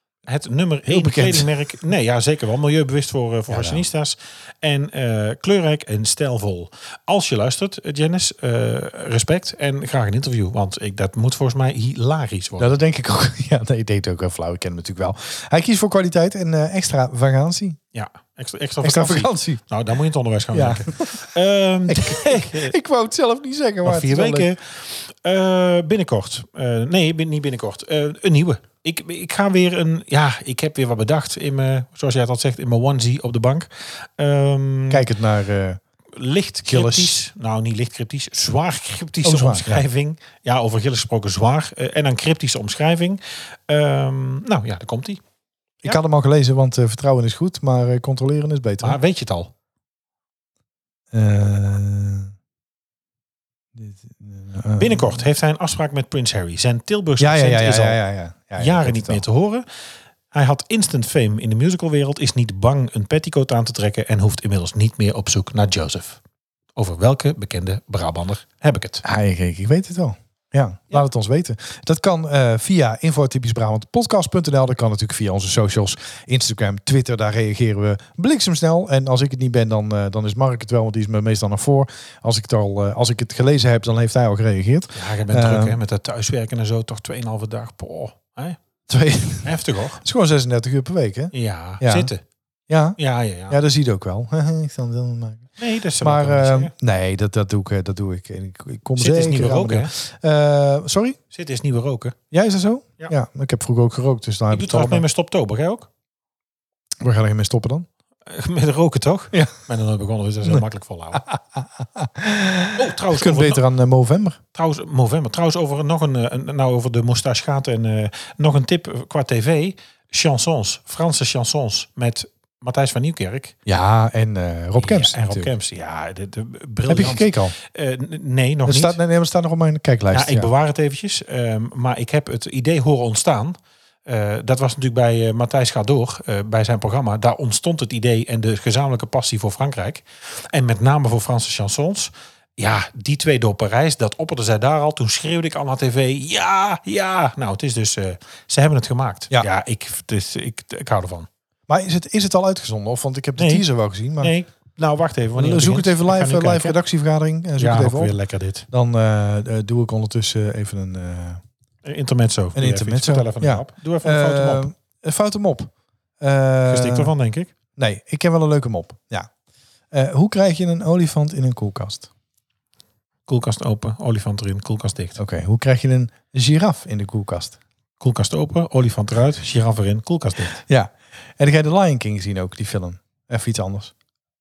Het nummer één bekend. kledingmerk. Nee, ja, zeker wel. Milieubewust voor, eh, voor fashionistas. En eh, kleurrijk en stijlvol. Als je luistert, eh, Janice, eh, respect en graag een interview. Want ik, dat moet volgens mij hilarisch worden. Ja, Nou, dat denk ik ook. Ja, nee, ik deed ook wel flauw. Ik ken hem natuurlijk wel. Hij kiest voor kwaliteit en eh, extra vakantie. ja, extra, extra, Extra vakantie. vakantie. Nou, daar moet je in het onderwijs gaan Ja. maken. Ehm, Ik wou het zelf niet zeggen, maar Nog het vier is wel leuk. weken. Eh, binnenkort. Eh, nee, bin- niet binnenkort. Eh, een nieuwe. Ik, ik ga weer een. Ja, ik heb weer wat bedacht in mijn, zoals jij het al zegt, in mijn onesie op de bank. Ehm, Kijk het naar... eh, licht Gillis. cryptisch. Nou, niet licht cryptisch. Zwaar cryptische Oh, zwaar, omschrijving. Ja. over Gillis gesproken zwaar. Eh, en een cryptische omschrijving. Ehm, nou ja, daar komt die. ik had hem al gelezen, want eh, vertrouwen is goed, maar eh, controleren is beter. Maar weet je het al? Eh, dit- eh, Binnenkort heeft hij een afspraak met Prins Harry. Zijn Tilburgse Ja, ja, accent ja, ja, is al ja, ja, ja, ja, ja, ik jaren heb het niet meer al. te horen. Hij had instant fame in de musicalwereld, is niet bang een petticoat aan te trekken en hoeft inmiddels niet meer op zoek naar Joseph. Over welke bekende Brabander heb ik het? Ah, ik, ik, ik weet het al. Ja, laat het ons weten. Dat kan eh, via infotypischbrabantpodcast.nl. Dat kan natuurlijk via onze socials. Instagram, Twitter, daar reageren we bliksemsnel. En als ik het niet ben, dan, eh, dan is Mark het wel, want die is me meestal naar voor. Als ik, het al, eh, als ik het gelezen heb, dan heeft hij al gereageerd. Ja, je bent Eh, druk hè, met dat thuiswerken en zo, toch 2,5 dag. Poh, hè? Twee, het Heftig hoor. is gewoon 36 uur per week, hè? Ja, Ja. zitten. Ja, Ja, ja, ja. ja dat zie je ook wel. ik zal het wel maken. Nee, dat is Maar maar, ehm, eh, nee, dat, dat, doe ik, eh, dat doe ik. En ik, ik kom Zitten is zeker dus niet aan roken, mijn- hè? Eh, Sorry? Zitten is nieuwe roken. Ja, is dat zo? Ja. ik heb vroeger ook gerookt, dus daar Ik heb doe ik trouwens mee allemaal... met Stoptober, jij ook? We gaan er geen mee stoppen dan. Met roken toch? Ja. Maar dan begonnen we dus dat is heel makkelijk volhouden. Oh, Je trouwens, kunt over- beter aan eh, Movember. Trouwens, Movember. Trouwens, over nog een, eh, een- nou over de moustache gaat en eh, nog een tip qua tv. Chansons, Franse chansons met Matthijs van Nieuwkerk. Ja, en eh, Rob Kemps. Ja, en Rob natuurlijk. Kemps. Ja, de, de, Heb briljant. je gekeken al? Eh, n- nee, nog Het niet. staat, nee, nee, maar het staat nog op mijn kijklijst. ja, ik bewaar het eventjes. ehm, maar ik heb het idee horen ontstaan. Eh, dat was natuurlijk bij eh, Matthijs gaat door, eh, bij zijn programma. Daar ontstond het idee en de gezamenlijke passie voor Frankrijk. En met name voor Franse chansons. Ja, die twee door Parijs, dat opperde zij daar al. Toen schreeuwde ik al naar tv, ja, ja. Nou, het is dus, eh, ze hebben het gemaakt. Ja. Ja, ik, dus, ik, ik hou ervan. Maar is het, is het al uitgezonden? Of, want ik heb de Nee. teaser wel gezien. Maar Nee, nou, wacht even. Wanneer zoek het begint. even Ik ga live, nu eh, live kijken. redactievergadering. eh, Zoek Ja, het even ook weer op. lekker dit. Dan eh, eh, doe ik ondertussen even een, eh Een intermezzo. Doe even een iets. intermezzo. Vertel even een Ja. grap. Doe even een foto Eh, mop. Een foute mop. Eh, Gestikt ervan, denk ik. Nee, ik ken wel een leuke mop. Ja. Eh, hoe krijg je een olifant in een koelkast? Koelkast open, olifant erin, koelkast dicht. Oké, hoe krijg je een giraf in de koelkast? Koelkast open, olifant eruit, giraf erin, koelkast dicht. Ja. En dan ga je de Lion King zien ook, die film. Even iets anders.